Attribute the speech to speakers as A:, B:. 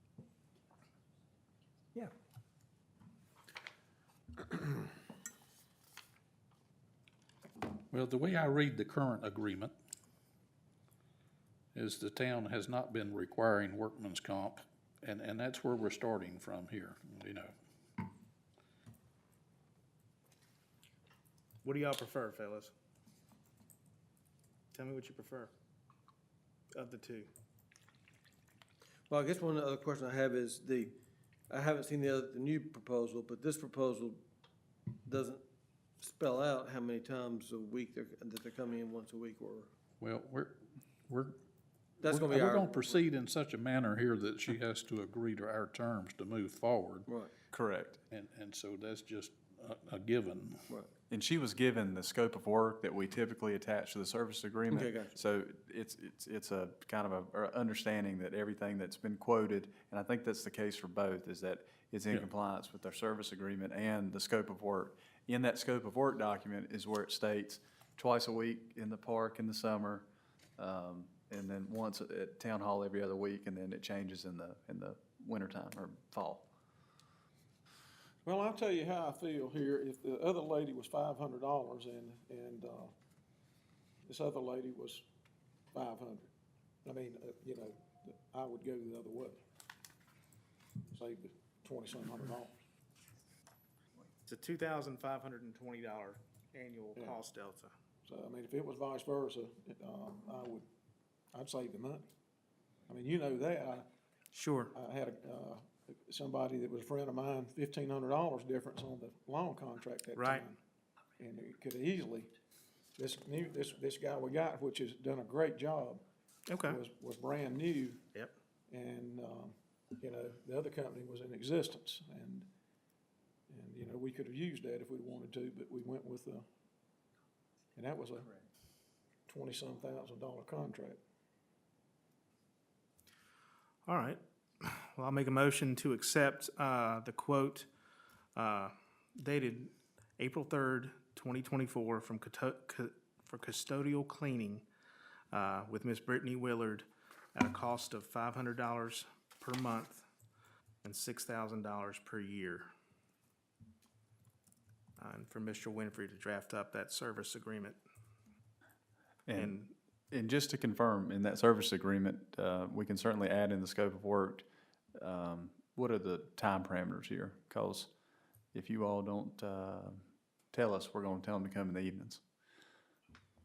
A: Yeah.
B: Well, the way I read the current agreement is the town has not been requiring workman's comp, and, and that's where we're starting from here, you know.
C: What do y'all prefer, fellas? Tell me what you prefer of the two.
A: Well, I guess one other question I have is the, I haven't seen the other, the new proposal, but this proposal doesn't spell out how many times a week they're, that they're coming in once a week or,
B: Well, we're, we're.
A: that's
B: we're-
A: gonna be
B: We're gonna
A: our,
B: proceed in such a manner here that she has to agree to our terms to move forward,
A: right,
D: Correct.
B: and, and so that's just a, a given.
A: right.
D: And she was given the scope of work that we typically attach to the service agreement.
A: Okay, gotcha.
D: So it's, it's, it's a kind of a, or understanding that everything that's been quoted, and I think that's the case for both, is that it's in compliance with our service agreement and the scope of work. In that scope of work document is where it states twice a week in the park in the summer, um, and then once at- at town hall every other week, and then it changes in the, in the wintertime or fall.
E: Well, I'll tell you how I feel here. If the other lady was five hundred dollars and, and, uh, this other lady was five hundred, I mean, uh, you know, I would go the other way. Save the twenty-some hundred dollars.
C: It's a two thousand five hundred and twenty dollar annual cost delta.
E: So, I mean, if it was vice versa, it, um, I would, I'd save the money. I mean, you know that. I,
C: Sure.
E: I had, a, uh, somebody that was a friend of mine, fifteen hundred dollars difference on the loan contract that
C: Right.
E: time. And it could easily, this new, this, this guy we got, which has done a great job,
C: Okay.
E: was, was brand new.
C: Yep.
E: And, um, you know, the other company was in existence and, and, you know, we could have used that if we wanted to, but we went with, uh, and that was a twenty-some thousand dollar contract.
C: All right. Well, I'll make a motion to accept, uh, the quote, uh, dated April third, twenty twenty-four from Cato- Ca- for custodial cleaning, uh, with Miss Brittany Willard at a cost of five hundred dollars per month and six thousand dollars per year. Uh, And for Mr. Winfrey to draft up that service agreement
D: And
C: and
D: Mm-hmm. And just to confirm, in that service agreement, uh, we can certainly add in the scope of work, um, what are the time parameters here? Because if you all don't uh, tell us, we're going to tell them to come in the evenings.